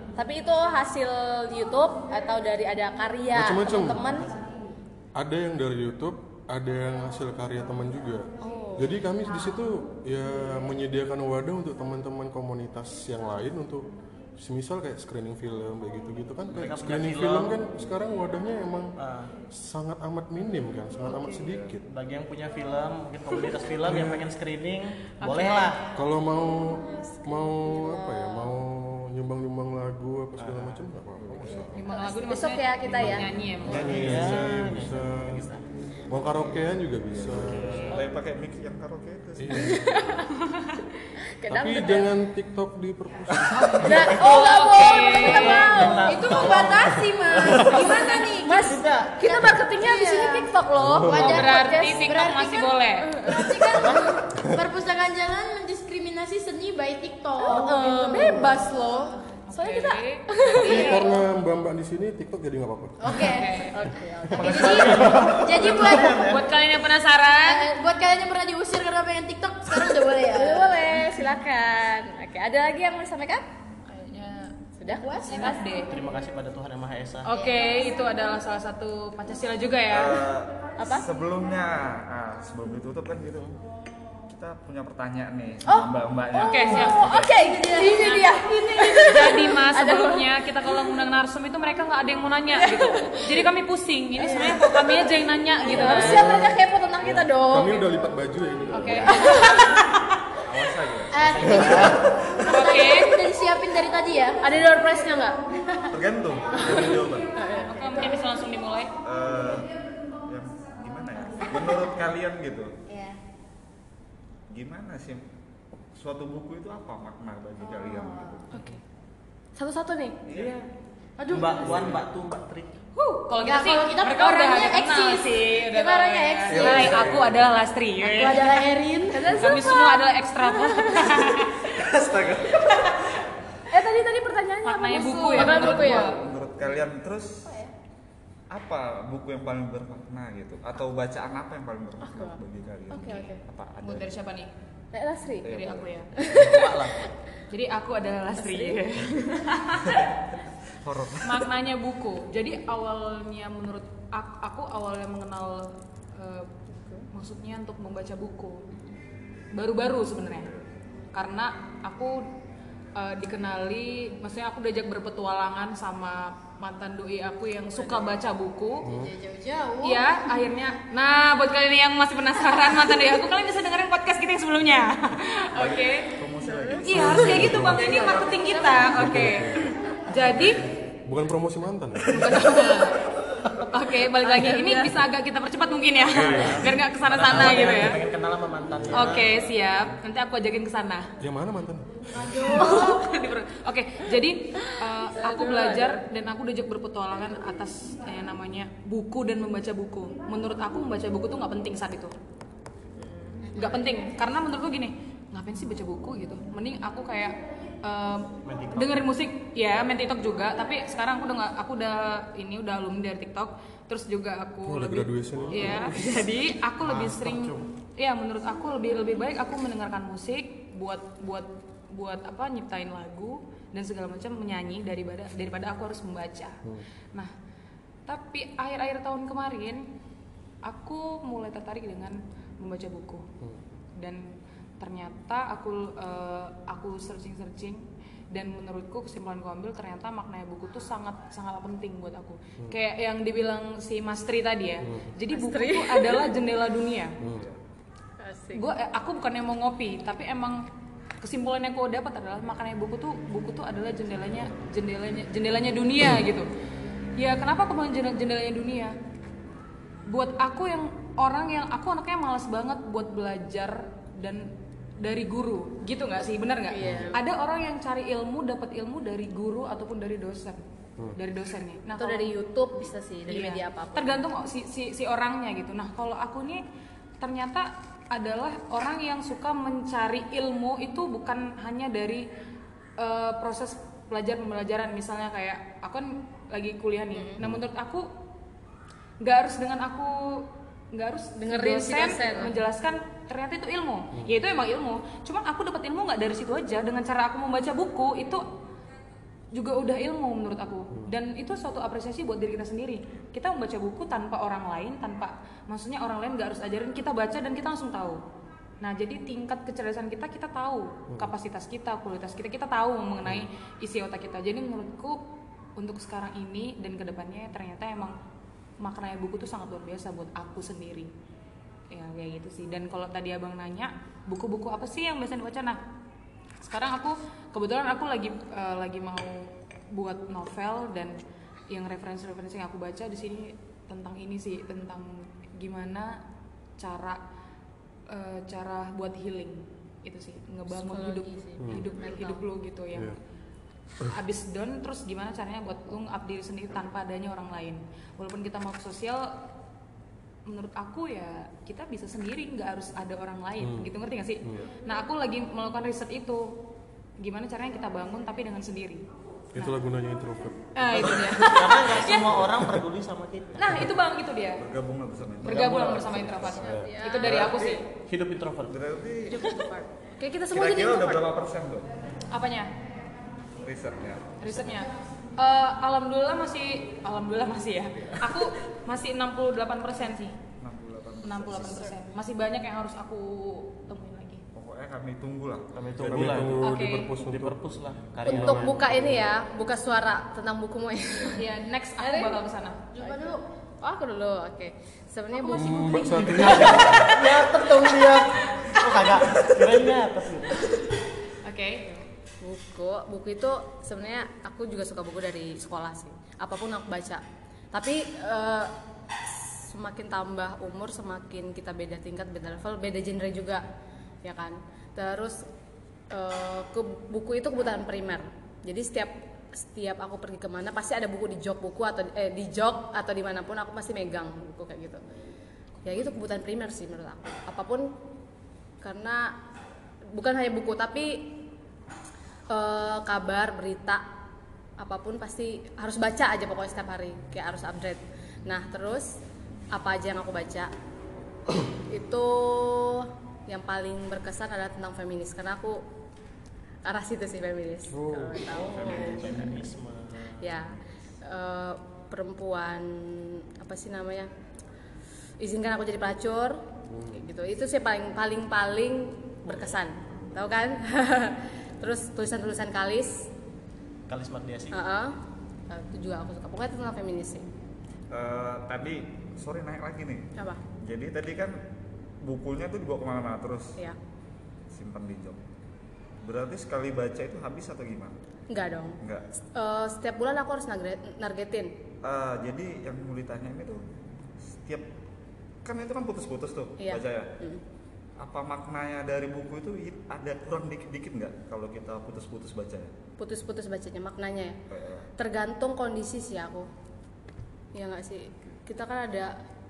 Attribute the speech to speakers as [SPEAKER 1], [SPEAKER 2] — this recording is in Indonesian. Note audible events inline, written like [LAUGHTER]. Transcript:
[SPEAKER 1] Tapi itu hasil YouTube atau dari ada karya teman-teman?
[SPEAKER 2] ada yang dari YouTube ada yang hasil karya teman juga. Jadi kami di situ ya menyediakan wadah untuk teman-teman komunitas yang lain untuk semisal kayak screening film kayak gitu-gitu kan kayak
[SPEAKER 3] Mereka
[SPEAKER 2] screening
[SPEAKER 3] film.
[SPEAKER 2] film kan sekarang wadahnya emang
[SPEAKER 3] Ah.
[SPEAKER 2] sangat amat minim kan sangat amat sedikit.
[SPEAKER 3] Bagi yang punya film mungkin komunitas film yang pengen screening boleh lah.
[SPEAKER 2] Kalau mau mau apa ya mau nyumbang-nyumbang lagu apa segala
[SPEAKER 3] Ah.
[SPEAKER 2] macam nggak apa-apa
[SPEAKER 1] Besok
[SPEAKER 4] maksudnya
[SPEAKER 1] ya kita ya.
[SPEAKER 4] nyumbang nyanyi ya
[SPEAKER 2] Iya,
[SPEAKER 3] ya
[SPEAKER 2] bisa mau karaokean juga bisa
[SPEAKER 5] Tapi pakai mic yang karaoke itu [LAUGHS] sih.
[SPEAKER 1] Kedang
[SPEAKER 2] tapi jangan TikTok di perpustakaan
[SPEAKER 1] Nah, oh nggak mau, kita mau.
[SPEAKER 6] Itu membatasi mas. Gimana nih?
[SPEAKER 1] Mas, kita marketingnya di sini TikTok loh.
[SPEAKER 4] Oh,
[SPEAKER 6] Wajar
[SPEAKER 4] berarti
[SPEAKER 6] podcast.
[SPEAKER 4] TikTok
[SPEAKER 6] Berarti
[SPEAKER 4] masih
[SPEAKER 6] kan-
[SPEAKER 4] boleh.
[SPEAKER 6] Berarti kan [LAUGHS] perpustakaan jalan mendiskriminasi seni by TikTok.
[SPEAKER 1] Eh, bebas loh. Soalnya kita
[SPEAKER 4] Oke.
[SPEAKER 2] tapi karena mbak-mbak di sini TikTok jadi nggak apa-apa
[SPEAKER 6] Oke.
[SPEAKER 1] Oke, oke.
[SPEAKER 6] Jadi jadi buat
[SPEAKER 4] Buat kalian yang penasaran,
[SPEAKER 6] eh, buat kalian yang pernah diusir karena pengen TikTok sekarang udah boleh ya.
[SPEAKER 1] Boleh, boleh, silakan. Oke, ada lagi yang mau disampaikan?
[SPEAKER 4] kayaknya
[SPEAKER 1] Sudah puas?
[SPEAKER 4] enough deh.
[SPEAKER 3] terima kasih pada Tuhan yang Maha Esa
[SPEAKER 4] Oke, itu adalah salah satu Pancasila juga ya.
[SPEAKER 5] Eh,
[SPEAKER 1] Apa?
[SPEAKER 5] Sebelumnya, ah, sebelum ditutup kan gitu. Kita punya pertanyaan nih
[SPEAKER 1] Oh.
[SPEAKER 5] mbak-mbaknya.
[SPEAKER 4] Oke, siap.
[SPEAKER 1] Oke, ini dia. Ini
[SPEAKER 4] Jadi mas sebelumnya kita kalau ngundang narsum itu mereka nggak ada yang mau nanya gitu. Jadi kami pusing. Ini sebenarnya kok kami aja yang nanya gitu.
[SPEAKER 1] harusnya mereka kepo tentang kita dong.
[SPEAKER 2] kami udah lipat baju ya ini
[SPEAKER 4] Oke.
[SPEAKER 5] Awas aja.
[SPEAKER 6] Eh,
[SPEAKER 4] Oke.
[SPEAKER 6] udah disiapin dari tadi ya.
[SPEAKER 1] Ada door prize-nya nggak?
[SPEAKER 5] Tergantung.
[SPEAKER 4] Oke, mungkin bisa langsung dimulai.
[SPEAKER 5] Eh, yang gimana ya? Menurut kalian gitu,
[SPEAKER 6] Iya.
[SPEAKER 5] Gimana sih suatu buku itu apa makna bagi kalian gitu?
[SPEAKER 1] Oke. Satu-satu nih.
[SPEAKER 5] Iya.
[SPEAKER 6] Aduh.
[SPEAKER 3] Mbak Wan, Mbak Tu, Mbak Tri
[SPEAKER 4] Huh, kalau kita
[SPEAKER 6] Nggak,
[SPEAKER 4] sih
[SPEAKER 6] kalau kita
[SPEAKER 4] mereka udah
[SPEAKER 6] orangnya eksis.
[SPEAKER 4] sih.
[SPEAKER 6] Kita orangnya
[SPEAKER 4] ya.
[SPEAKER 6] eksis.
[SPEAKER 4] Hai, aku adalah Lastri.
[SPEAKER 6] Aku adalah Erin.
[SPEAKER 4] Kami semua adalah ekstrovert. [LAUGHS]
[SPEAKER 5] Astaga. [LAUGHS]
[SPEAKER 1] Eh tadi tadi pertanyaannya apa?
[SPEAKER 4] Maknanya buku ya,
[SPEAKER 1] Makna
[SPEAKER 4] menurut
[SPEAKER 1] buku ya.
[SPEAKER 5] Menurut kalian terus apa buku yang paling bermakna gitu? Atau bacaan apa yang paling bermakna bagi kalian?
[SPEAKER 1] Oke, oke.
[SPEAKER 5] Apa ada?
[SPEAKER 4] Buat dari siapa nih?
[SPEAKER 1] Nek Lasri.
[SPEAKER 5] Iya,
[SPEAKER 4] Dari aku ya. [LAUGHS] Jadi aku adalah Lastri. [LAUGHS]
[SPEAKER 5] Horor.
[SPEAKER 4] Maknanya buku. Jadi awalnya menurut aku, aku awalnya mengenal eh, maksudnya untuk membaca buku baru-baru sebenarnya. Karena aku eh, dikenali, maksudnya aku diajak berpetualangan sama mantan doi aku yang suka baca buku.
[SPEAKER 6] Jauh-jauh.
[SPEAKER 4] Iya, akhirnya. Nah, buat kalian yang masih penasaran mantan doi aku, kalian bisa dengerin podcast kita yang sebelumnya. [LAUGHS] Oke.
[SPEAKER 5] Promosi lagi.
[SPEAKER 4] Iya, harus kayak gitu bang. Ini marketing kita. Oke. Jadi,
[SPEAKER 2] bukan promosi mantan ya?
[SPEAKER 4] Oke balik lagi. Ini bisa agak kita percepat mungkin ya, biar nggak ke sana-sana gitu ya.
[SPEAKER 3] pengen kenal sama mantannya
[SPEAKER 4] Oke, siap. Nanti aku ajakin ke sana.
[SPEAKER 2] yang mana mantan [LAUGHS]
[SPEAKER 4] Oke, jadi eh, aku belajar dan aku diajak berpetualangan atas yang namanya buku dan membaca buku. Menurut aku membaca buku tuh nggak penting saat itu. Nggak penting, karena menurutku gini, ngapain sih baca buku gitu? Mending aku kayak eh, dengerin musik, ya main TikTok juga. Tapi sekarang aku udah nggak, aku udah ini udah alumni dari TikTok. Terus juga aku
[SPEAKER 2] Oh,
[SPEAKER 4] lebih,
[SPEAKER 2] graduation ya?
[SPEAKER 4] Iya, [LAUGHS] jadi aku lebih sering, ya menurut aku lebih lebih baik aku mendengarkan musik buat buat buat apa nyiptain lagu dan segala macam menyanyi daripada daripada aku harus membaca. Nah, tapi akhir-akhir tahun kemarin aku mulai tertarik dengan membaca buku dan ternyata aku eh, aku searching searching dan menurutku kesimpulan gue ambil ternyata maknanya buku tuh sangat sangat penting buat aku. Kayak yang dibilang si Mas Tri tadi ya. Jadi buku itu adalah jendela dunia. Gue aku bukan yang mau ngopi tapi emang kesimpulan yang gue dapat adalah maknanya buku tuh buku tuh adalah jendelanya jendelanya jendelanya dunia gitu. Ya kenapa aku bilang jendela- jendelanya dunia? Buat aku yang orang yang aku anaknya malas banget buat belajar dan dari guru. Gitu nggak sih? Benar nggak? Ada orang yang cari ilmu dapat ilmu dari guru ataupun dari dosen. Dari dosennya nah
[SPEAKER 1] Atau
[SPEAKER 4] kalau-
[SPEAKER 1] dari YouTube bisa sih, dari
[SPEAKER 4] Iya.
[SPEAKER 1] media apa pun.
[SPEAKER 4] Tergantung kok si, si si orangnya gitu. Nah, kalau aku nih ternyata adalah orang yang suka mencari ilmu itu bukan hanya dari eh, proses belajar pembelajaran. Misalnya kayak aku kan lagi kuliah nih. Nah, menurut aku nggak harus dengan aku nggak harus
[SPEAKER 1] Dengerin si dosen.
[SPEAKER 4] menjelaskan ternyata itu ilmu. Ya itu emang ilmu. Cuman aku dapat ilmu nggak dari situ aja dengan cara aku membaca buku itu juga udah ilmu menurut aku dan itu suatu apresiasi buat diri kita sendiri kita membaca buku tanpa orang lain tanpa maksudnya orang lain nggak harus ajarin kita baca dan kita langsung tahu Nah, jadi tingkat kecerdasan kita kita tahu,
[SPEAKER 2] Hmm.
[SPEAKER 4] kapasitas kita, kualitas kita kita tahu mengenai isi otak kita. Jadi menurutku untuk sekarang ini dan ke depannya ternyata emang maknanya buku tuh sangat luar biasa buat aku sendiri. Ya kayak gitu sih. Dan kalau tadi abang nanya buku-buku apa sih yang biasa dibaca? Nah, sekarang aku kebetulan aku lagi eh, lagi mau buat novel dan yang referensi-referensi yang aku baca di sini tentang ini sih tentang gimana cara eh, cara buat healing itu sih ngebangun
[SPEAKER 6] Psikologi
[SPEAKER 4] hidup
[SPEAKER 6] sih.
[SPEAKER 4] hidup hidup lo gitu yang
[SPEAKER 2] Iya.
[SPEAKER 4] Habis down terus gimana caranya buat lu up diri sendiri tanpa adanya orang lain? Walaupun kita mau ke sosial menurut aku ya kita bisa sendiri nggak harus ada orang lain.
[SPEAKER 2] Hmm.
[SPEAKER 4] gitu ngerti gak sih?
[SPEAKER 2] Iya.
[SPEAKER 4] nah aku lagi melakukan riset itu. Gimana caranya kita bangun tapi dengan sendiri?
[SPEAKER 2] Itulah gunanya introvert.
[SPEAKER 4] ah itu dia. [LAUGHS]
[SPEAKER 3] Karena nggak semua orang peduli sama kita.
[SPEAKER 4] nah itu bang itu dia.
[SPEAKER 5] Bergabunglah bersama ini
[SPEAKER 4] bergabung bersama introvert. Itu dari aku sih.
[SPEAKER 3] Hidup introvert.
[SPEAKER 5] berarti
[SPEAKER 1] Kayak kita semua jadi
[SPEAKER 5] kira-kira udah
[SPEAKER 1] introvert.
[SPEAKER 5] berapa persen tuh
[SPEAKER 4] apanya
[SPEAKER 5] risetnya
[SPEAKER 4] risetnya Eh, alhamdulillah masih alhamdulillah masih ya aku masih 68% sih
[SPEAKER 5] 68
[SPEAKER 4] 68% masih banyak yang harus aku temuin lagi
[SPEAKER 5] pokoknya kami tunggu lah
[SPEAKER 3] Kami
[SPEAKER 2] Kami
[SPEAKER 3] tunggu lah.
[SPEAKER 2] tunggu
[SPEAKER 4] Oke.
[SPEAKER 2] di perpus
[SPEAKER 3] Di
[SPEAKER 2] untuk
[SPEAKER 3] perpus lah. Karya
[SPEAKER 1] Untuk
[SPEAKER 3] namanya.
[SPEAKER 1] buka ini ya, buka suara tentang bukumu ya.
[SPEAKER 4] ya next aku bakal ke sana
[SPEAKER 6] Coba dulu.
[SPEAKER 1] Oh, aku dulu, oke. Sebenarnya buku
[SPEAKER 2] Mbak satunya
[SPEAKER 3] Ya dong dia. Oh kagak. Kirain atas
[SPEAKER 4] oke
[SPEAKER 1] buku buku itu sebenarnya aku juga suka buku dari sekolah sih. Apa pun aku baca. Tapi eh, semakin tambah umur semakin kita beda tingkat beda level beda genre juga ya kan? Terus eh, ke buku itu kebutuhan primer. Jadi setiap setiap aku pergi ke mana pasti ada buku di jok buku atau eh, di jok atau di mana pun aku pasti megang buku kayak gitu. Ya itu kebutuhan primer sih menurut aku. Apa pun karena bukan hanya buku tapi eh, kabar berita apa pun pasti harus baca aja pokoknya setiap hari kayak harus update. Nah terus apa aja yang aku baca? [CLEARS THROAT] Itu yang paling berkesan adalah tentang feminis karena aku arah situ sih feminis.
[SPEAKER 2] Oh.
[SPEAKER 1] kalau tahu.
[SPEAKER 3] Feminisme.
[SPEAKER 1] ya eh, perempuan apa sih namanya izinkan aku jadi pelacur kayak gitu. Itu sih paling paling paling berkesan. Tahu kan [LAUGHS] terus tulisan-tulisan kalis.
[SPEAKER 3] Kalis Mardiasi.
[SPEAKER 1] Heeh. Eh, itu juga aku suka. Pokoknya itu tentang feminis sih.
[SPEAKER 5] Eh, tadi sorry naik lagi nih.
[SPEAKER 1] Apa?
[SPEAKER 5] Jadi tadi kan bukunya tuh dibawa ke mana-mana terus
[SPEAKER 1] ya
[SPEAKER 5] simpan di jok. Berarti sekali baca itu habis atau gimana?
[SPEAKER 1] Enggak dong.
[SPEAKER 5] Enggak
[SPEAKER 1] Eh, setiap bulan aku harus nargetin.
[SPEAKER 5] Eh, jadi yang mau ditanya ini tuh setiap kan itu kan putus-putus tuh
[SPEAKER 1] Iya.
[SPEAKER 5] baca ya?
[SPEAKER 1] Mm.
[SPEAKER 5] Apa maknanya dari buku itu ada kurang dikit-dikit nggak kalau kita putus-putus baca ya
[SPEAKER 1] putus-putus bacanya maknanya ya?
[SPEAKER 5] Eh,
[SPEAKER 1] tergantung kondisi sih aku. Ya nggak sih? Kita kan ada